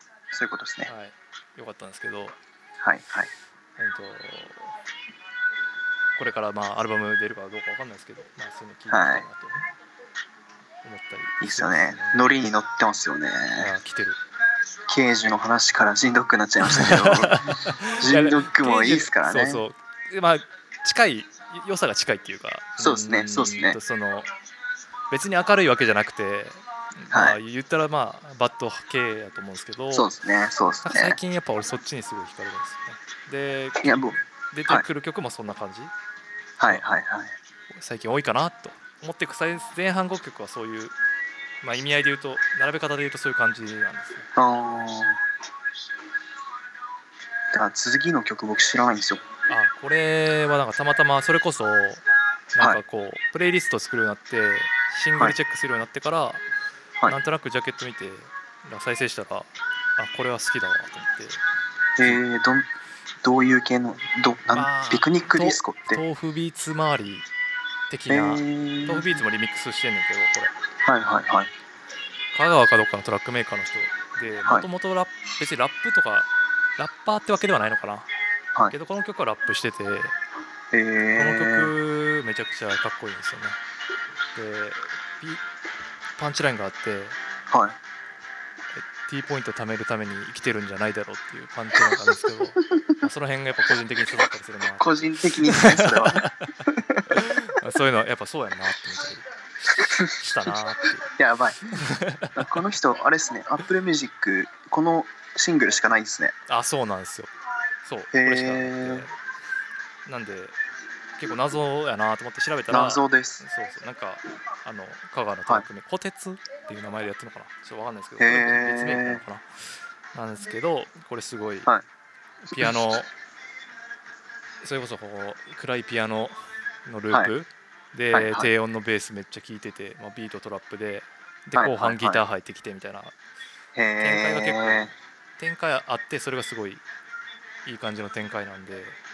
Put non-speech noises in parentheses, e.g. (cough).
そういうことですねい、よかったんですけど、うんと、はいはいこれからまあアルバム出るかどうかわかんないですけど、まあ、その聞いてみたいなと思ったり、いいっすよねノリに乗ってますよねあ来てる刑事の話からしんどくなっちゃいましたけど (laughs) ジンドックもいいですからねそうそうでまあ近い良さが近いっていうかそうですねんそうですねとその別に明るいわけじゃなくて、まあ、言ったらまあバッド系やと思うんですけどそうですねそうですなんかね最近やっぱ俺そっちにすごい惹かれるんですよねいやもうで出てくる曲もそんな感じ、はいはいはい最近多いかなと思ってく最前半5曲はそういう、まあ、意味合いで言うと並べ方で言うとそういう感じなんですよあーだから次の曲僕知らないんですよあこれはなんかたまたまそれこそなんかこう、プレイリスト作るようになってシングルチェックするようになってから、いなんとなくジャケット見て再生したらあこれは好きだわと思ってえー、どんどういう系のどまあなんピクニックディスコって豆腐ビーツ周り的えな、ー、豆腐ビーツもリミックスしてんねんけどこれはいはいはい香川かどっかのトラックメーカーの人ではもいともと別にラップとかラッパーってわけではないのかな、はいけどこの曲はラップしててこのえー、曲めちゃくちゃかっこいいんですよねでピパンチラインがあってはい T ポイント貯めるために生きてるんじゃないだろうっていうパンチラインがあるんです (laughs) けどまあその辺がやっぱ個人的にすごかったりするな個人的にねそれは (laughs) そういうのはやっぱそうやんなって思ったりしたなーっていうやばいこの人あれですね Apple Music このシングルしかないですねあそうなんですよそうこれしかなへくてなんで結構謎やなと思って調べたら謎でそすうそうなんかあの香川のトラック名、虎鉄っていう名前でやってるのかなちょっとわかんないですけどへーこれ別名なのかななんですけどこれすごい、はピアノそれこそこう暗いピアノのループ、で、はいはい低音のベースめっちゃ聴いてて、まあ、ビートトラップでではい後はいは半いギター入ってきてみたいな、へ展開がえ結展開あってそれがすごいいい感じの展開なんで